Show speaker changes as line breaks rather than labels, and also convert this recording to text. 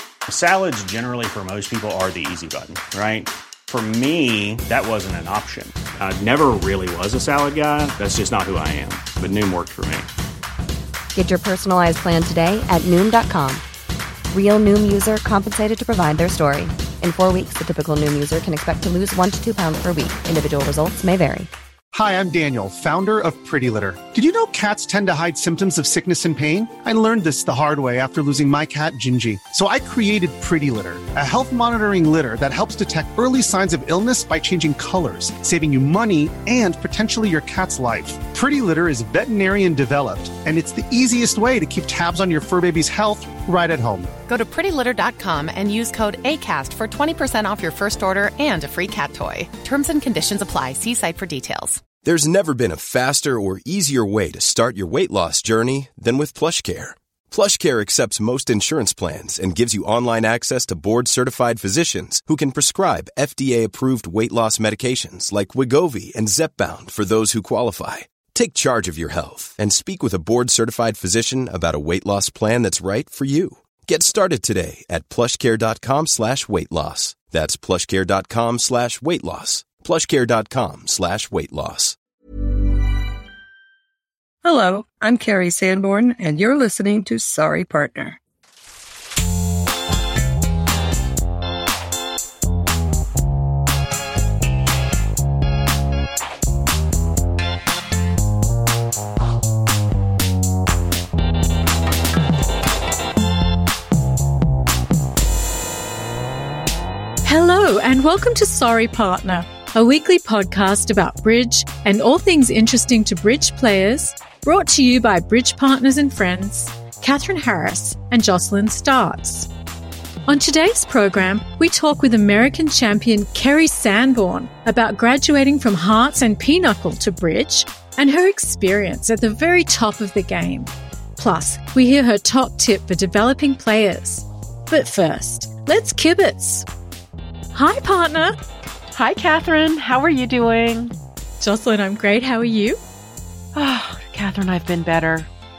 Salads, generally, for most people, are the easy button, right? For me, that wasn't an option. I never really was a salad guy. That's just not who I am. But Noom worked for me.
Get your personalized plan today at Noom.com. Real Noom user compensated to provide their story. In four weeks, the typical Noom user can expect to lose one to two pounds per week. Individual results may vary.
Hi, I'm Daniel, founder of Pretty Litter. Did you know cats tend to hide symptoms of sickness and pain? I learned this the hard way after losing my cat, Gingy. So I created Pretty Litter, a health monitoring litter that helps detect early signs of illness by changing colors, saving you money and potentially your cat's life. Pretty Litter is veterinarian developed, and it's the easiest way to keep tabs on your fur baby's health right at home.
Go to prettylitter.com and use code ACAST for 20% off your first order and a free cat toy. Terms and conditions apply. See site for details.
There's never been a faster or easier way to start your weight loss journey than with PlushCare. PlushCare accepts most insurance plans and gives you online access to board-certified physicians who can prescribe FDA-approved weight loss medications like Wegovy and Zepbound for those who qualify. Take charge of your health and speak with a board-certified physician about a weight loss plan that's right for you. Get started today at plushcare.com slash weight loss. That's plushcare.com slash weight loss. plushcare.com slash weight loss.
Hello, I'm Kerri Sanborn, and you're listening to Sorry Partner.
Hello, and welcome to Sorry Partner, a weekly podcast about bridge and all things interesting to bridge players, brought to you by Bridge Partners and Friends, Catherine Harris and Jocelyn Starts. On today's program, we talk with American champion Kerri Sanborn about graduating from Hearts and Pinochle to Bridge and her experience at the very top of the game. Plus, we hear her top tip for developing players. But first, let's kibitz. Hi, partner.
Hi, Catherine. How are you doing?
Jocelyn, I'm great. How are you?
Oh, Catherine, I've been better.